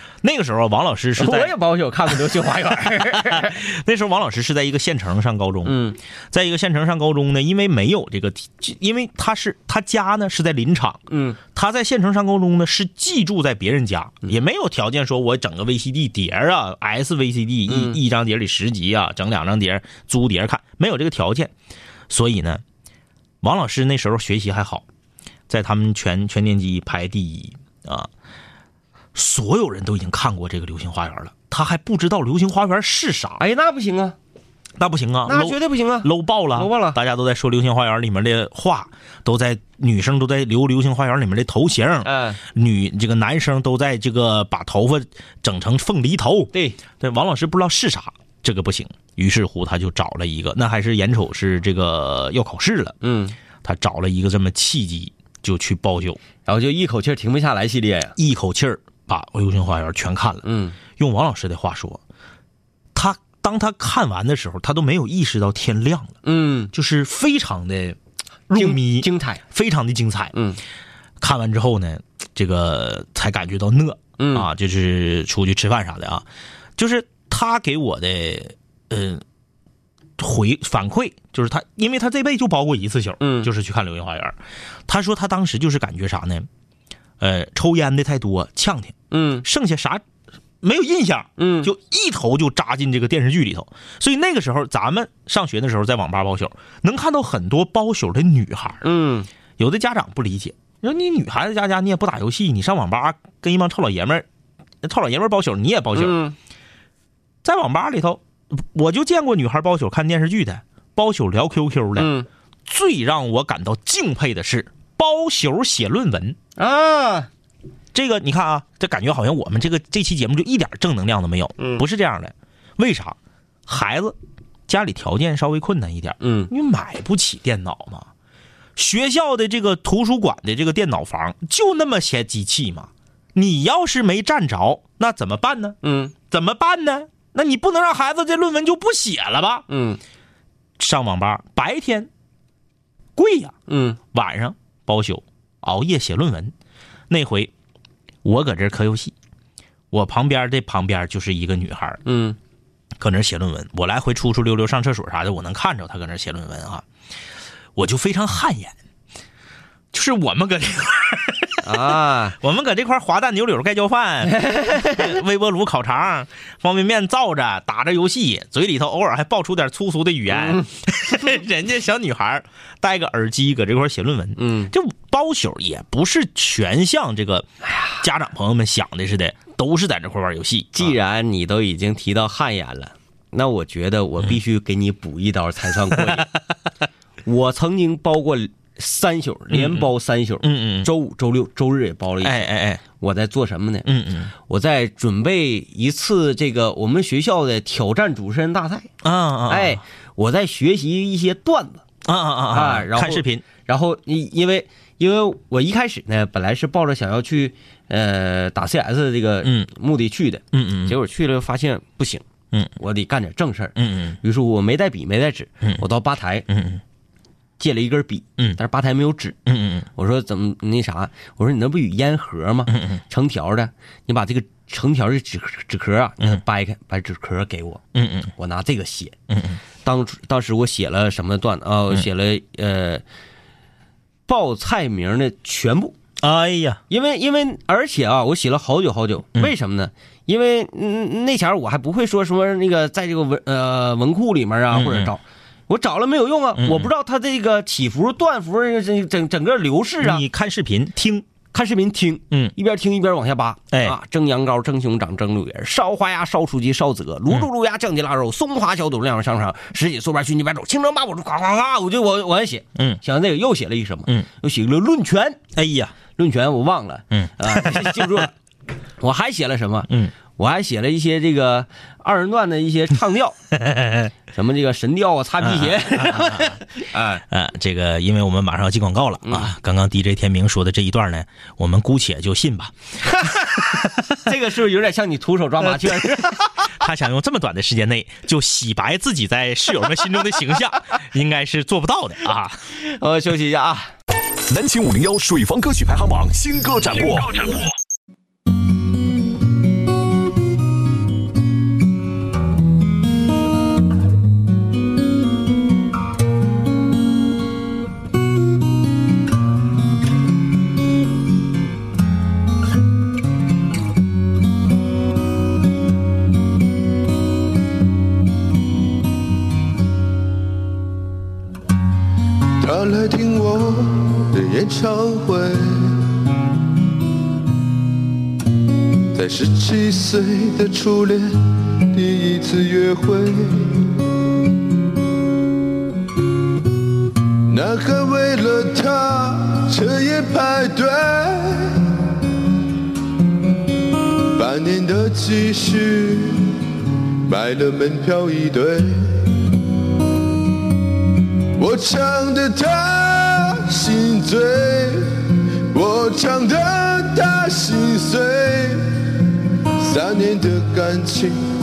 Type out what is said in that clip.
那个时候王老师是我在也包宿看过《流星花园》 那时候王老师是在一个县城上高中，嗯，在一个县城上高中呢，因为没有这个，因为他是他家呢是在林场，嗯，他在县城上高中呢是寄住在别人家，也没有条件说我整个 VCD 碟儿啊，SVCD 一、嗯一张碟里十集啊，整两张碟儿租碟儿看，没有这个条件，所以呢，王老师那时候学习还好，在他们全全年级排第一啊，所有人都已经看过这个《流星花园》了。他还不知道《流星花园》是啥，哎，那不行啊，那不行啊，那 low- 绝对不行啊！搂爆了，搂爆了大家都在说《流星花园》里面的话，都在女生都在留《流星花园》里面的头型，嗯，女这个男生都在这个把头发整成凤梨头。对，对，王老师不知道是啥，这个不行。于是乎，他就找了一个，那还是眼瞅是这个要考试了，嗯，他找了一个这么契机，就去包宿，然后就一口气儿停不下来系列呀，一口气儿把《流星花园》全看了。嗯，用王老师的话说，他当他看完的时候，他都没有意识到天亮了，嗯，就是非常的入精迷，精彩，非常的精彩。嗯，看完之后呢，这个才感觉到讷，嗯啊，就是出去吃饭啥的啊，就是他给我的呃回反馈，就是他，因为他这辈子就包过一次宿，嗯就是去看《流星花园》，他说他当时就是感觉啥呢？呃，抽烟的太多，呛挺，嗯剩下啥没有印象，嗯，就一头就扎进这个电视剧里头。所以那个时候，咱们上学的时候在网吧包宿，能看到很多包宿的女孩儿，嗯，有的家长不理解，你说你女孩子家家你也不打游戏，你上网吧跟一帮臭老爷们儿、臭老爷们儿包宿，你也包宿。嗯在网吧里头，我就见过女孩包宿看电视剧的，包宿聊 QQ 的。嗯最让我感到敬佩的是包宿写论文。啊，这个你看啊，这感觉好像我们这个这期节目就一点正能量都没有，嗯不是这样的。为啥？孩子家里条件稍微困难一点，嗯你买不起电脑嘛。学校的这个图书馆的这个电脑房就那么些机器嘛，你要是没占着，那怎么办呢？嗯怎么办呢？那你不能让孩子这论文就不写了吧？嗯上网吧白天贵呀、嗯晚上包宿，熬夜写论文。那回我搁这儿磕游戏，我旁边这旁边就是一个女孩儿嗯搁那儿写论文，我来回出出溜溜上厕所啥的，我能看着她搁那儿写论文啊，我就非常汗颜。就是我们搁这，啊，我们搁这块儿滑蛋牛柳盖浇饭，微波炉烤肠，方便面造着，打着游戏，嘴里头偶尔还爆出点粗俗的语言。 人家小女孩儿戴个耳机搁这块儿写论文，嗯这包宿也不是全像这个家长朋友们想的似的，都是在这块玩游戏。既哎啊然你都已经提到汗颜了，那我觉得我必须给你补一刀才算过瘾。 我曾经包过三宿，连包三宿，嗯嗯周五、周六、周日也包了一嗯，宿。哎哎哎，我在做什么呢？嗯嗯我在准备一次这个我们学校的挑战主持人大赛。啊啊，啊哎，我在学习一些段子，啊啊啊啊然后看视频，然后因因为因为我一开始呢，本来是抱着想要去呃打 CS 的这个嗯目的去的，嗯嗯结果去了发现不行，嗯，我得干点正事儿。嗯于是乎我没带笔，没带纸，我到吧台嗯嗯借了一根笔，嗯但是吧台没有纸，嗯嗯我说怎么那啥？我说你那不有烟盒吗？嗯成条的，你把这个成条的纸纸壳啊，你掰开，把纸壳给我，嗯嗯嗯我拿这个写。嗯嗯当初当时我写了什么段子啊？我写了呃报菜名的全部，哎呀，因为因为而且啊，我写了好久好久，嗯为什么呢？因为嗯那前儿我还不会说什么那个在这个文呃文库里面啊，嗯或者找我找了没有用啊，我不知道它这个起伏断幅这这整整个流逝啊。你看视频听，看视频听，嗯一边听一边往下扒，哎啊，蒸羊羔、蒸熊掌、蒸鹿尾儿、烧花鸭、烧雏鸡、烧子鹅、嗯卤猪、卤鸭、酱鸡、腊肉、松花小肚、晾肉香肠、什锦素白、熏鸡白肘、清蒸八宝猪，夸夸夸，我就我我还写，嗯，写完这个又写了一什么，嗯，又写了论拳，哎呀，论拳我忘了，嗯啊， 记不住了，我还写了什么，嗯，我还写了一些这个二人转的一些唱 调，什么这个神调啊、擦皮鞋， 哎，呃，这个因为我们马上要进广告了嗯啊，刚刚 DJ 天明说的这一段呢，我们姑且就信吧。 这个是不是有点像你徒手抓麻 雀？他想用这么短的时间内就洗白自 己在室友们心中的形象，应该是做不到的啊。呃，休息一下啊。南秦五零幺水房歌曲排行榜新歌展播。他来听我的演唱会，在十七岁的初恋，第一次约会。那个为了他彻夜排队，半年的积蓄买了门票一对。我唱得他心醉，我唱得他心碎。三年的感情，